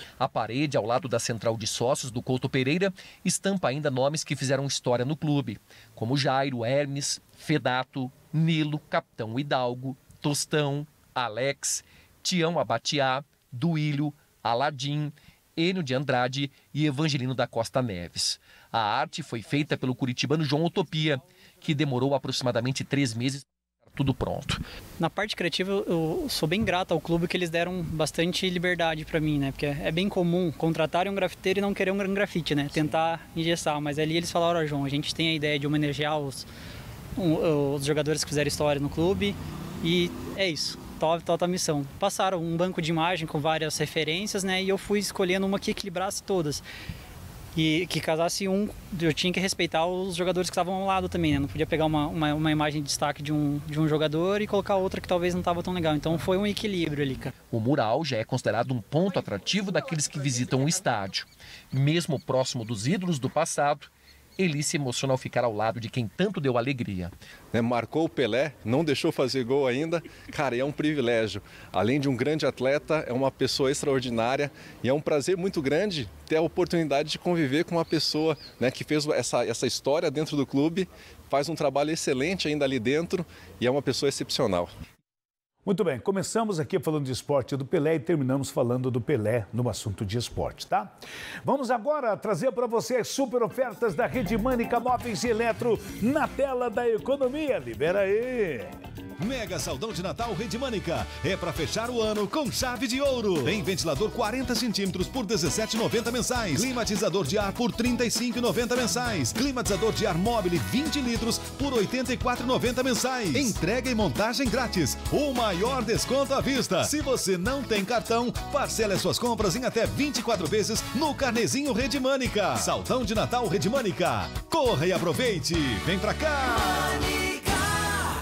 A parede, ao lado da central de sócios do Couto Pereira, estampa ainda nomes que fizeram história no clube, como Jairo, Hermes, Fedato, Nilo, Capitão Hidalgo, Tostão, Alex, Tião Abatiá, Duílio, Aladim, Enio de Andrade e Evangelino da Costa Neves. A arte foi feita pelo curitibano João Utopia, que demorou aproximadamente três meses tudo pronto. Na parte criativa, eu sou bem grato ao clube que eles deram bastante liberdade para mim, né? Porque é bem comum contratarem um grafiteiro e não querer um grafite, né? Tentar engessar. Mas ali eles falaram, oh, João, a gente tem a ideia de homenagear os, os jogadores que fizeram história no clube e é isso. Top, top a missão. Passaram um banco de imagem com várias referências, né? E eu fui escolhendo uma que equilibrasse todas e que casasse um, eu tinha que respeitar os jogadores que estavam ao lado também, né? Não podia pegar uma, uma, uma, imagem de destaque de um, de um jogador e colocar outra que talvez não estava tão legal. Então foi um equilíbrio ali, cara. O mural já é considerado um ponto atrativo daqueles que visitam o estádio. Mesmo próximo dos ídolos do passado, Eli se emociona ao ficar ao lado de quem tanto deu alegria. Né, marcou o Pelé, não deixou fazer gol ainda. Cara, é um privilégio. Além de um grande atleta, é uma pessoa extraordinária e é um prazer muito grande ter a oportunidade de conviver com uma pessoa né, que fez essa, essa história dentro do clube, faz um trabalho excelente ainda ali dentro e é uma pessoa excepcional. Muito bem, começamos aqui falando de esporte do Pelé e terminamos falando do Pelé no assunto de esporte, tá? Vamos agora trazer para você as super ofertas da Rede Mânica Móveis e Eletro na tela da economia. Libera aí! Mega Saldão de Natal Rede Mânica. É para fechar o ano com chave de ouro. Tem ventilador 40 centímetros por 17,90 mensais. Climatizador de ar por 35,90 mensais. Climatizador de ar móvel 20 litros por 84,90 mensais. Entrega e montagem grátis. O maior desconto à vista. Se você não tem cartão, parcele as suas compras em até 24 vezes no Carnezinho Rede Mânica. Saldão de Natal Rede Mânica. Corra e aproveite. Vem pra cá.